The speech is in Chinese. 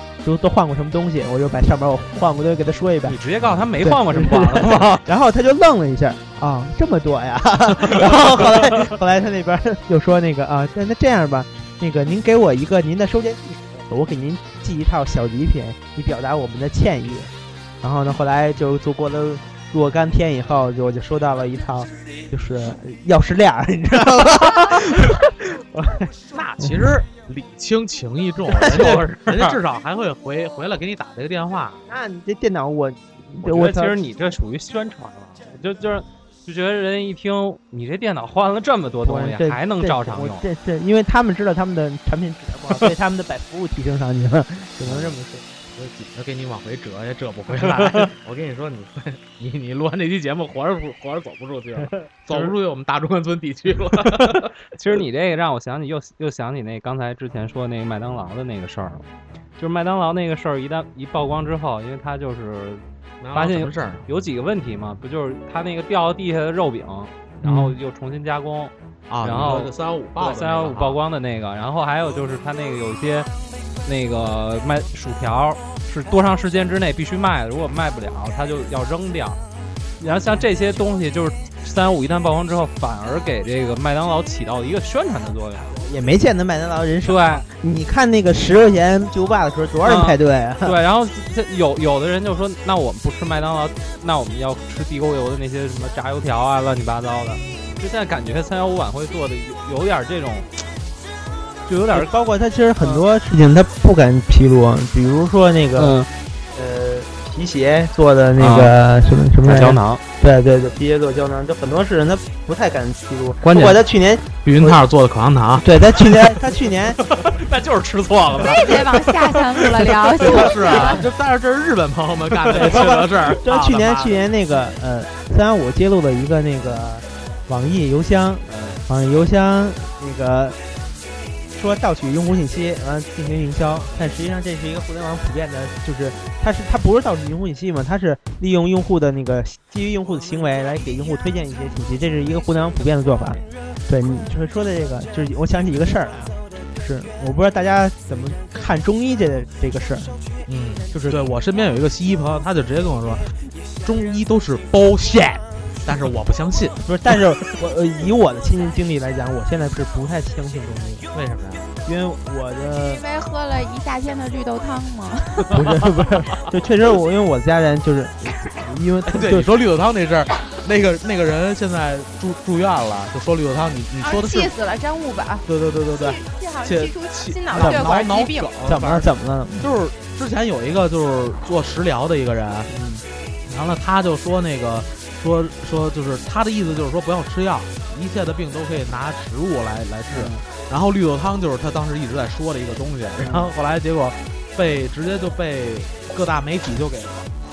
都都换过什么东西？我就把上面我换过的东西给他说一遍你，直接告诉他没换过什么换了吗？然后他就愣了一下，啊，这么多呀？然后后来后来他那边就说那个啊，那那这样吧，那个您给我一个您的收件地址，我给您寄一套小礼品，以表达我们的歉意。然后呢，后来就就过了若干天以后，就我就收到了一套就是钥匙链儿，你知道吗？那其实礼轻情意重，人家人家至少还会回回来给你打这个电话。那你这电脑我。我觉得操其实你这属于宣传了， 就就是就觉得人家一听你这电脑换了这么多东我西，这还能这照常用，这这，因为他们知道他们的产品质量不好，所以他们的把服务提升上去了，只能这么说。我紧着给你往回折也折不回来。 我跟你说，你你你录完这期节目，活着不活着走不出 去了，走不出去我们大中关村地区了。其实你这个让我想起又又想起那刚才之前说那个麦当劳的那个事儿了，就是麦当劳那个事儿一旦一曝光之后，因为它就是发现什么事儿？有几个问题嘛，不就是它那个掉到地下的肉饼，然后又重新加工，啊，然后三幺五报三幺五曝光的那个，然后还有就是它那个有一些那个卖薯条是多长时间之内必须卖的，如果卖不了，它就要扔掉。然后像这些东西，就是三幺五一旦曝光之后，反而给这个麦当劳起到一个宣传的作用。也没见得麦当劳人少。对，你看那个十块钱巨无霸的时候，多少人排队啊？对，然后这有有的人就说，那我们不吃麦当劳，那我们要吃地沟油的那些什么炸油条啊，乱七八糟的。就现在感觉三幺五晚会做的有有点这种，就有点包括他其实很多事情他不敢披露，啊比如说那个、嗯呃皮鞋做的那个什么、什么来着胶，囊。对对对，皮鞋做胶囊，就很多事情他不太敢披露。关键包括他去年，避孕套做的口 香糖，对他去年他去年。那就是吃错了 吧？这别往下三路了聊，行吗是啊，就但是这是日本朋友们干的缺德事儿啊就去年去年年那个呃三幺五揭露了一个那个网易邮箱，网易邮箱那个说盗取用户信息，完了进行营销，但实际上这是一个互联网普遍的，就是它是它不是盗取用户信息嘛，它是利用用户的那个基于用户的行为来给用户推荐一些信息，这是一个互联网普遍的做法。对你就是说的这个，就是我想起一个事儿啊，就是我不知道大家怎么看中医这个这个事儿，嗯，就是对我身边有一个西医朋友，他就直接跟我说，中医都是包馅，但是我不相信，不是，但是我呃以我的亲身经历来讲，我现在是不太相信中医，为什么呀？因为我的因为喝了一夏天的绿豆汤嘛。不是不是，就确实我因为我家人就是，因 为对，就你说绿豆汤那事儿，那个那个人现在住住院了，就说绿豆汤，你你啊说的是气死了，真误吧？对对对对对，这好像切剔除气心脑脑血脑管疾脑病梗，怎么了怎么了？就是之前有一个就是做食疗的一个人，嗯，然后呢他就说那个说说就是他的意思就是说不要吃药，一切的病都可以拿食物来来治。然后绿豆汤就是他当时一直在说的一个东西，然后后来结果被直接就被各大媒体就给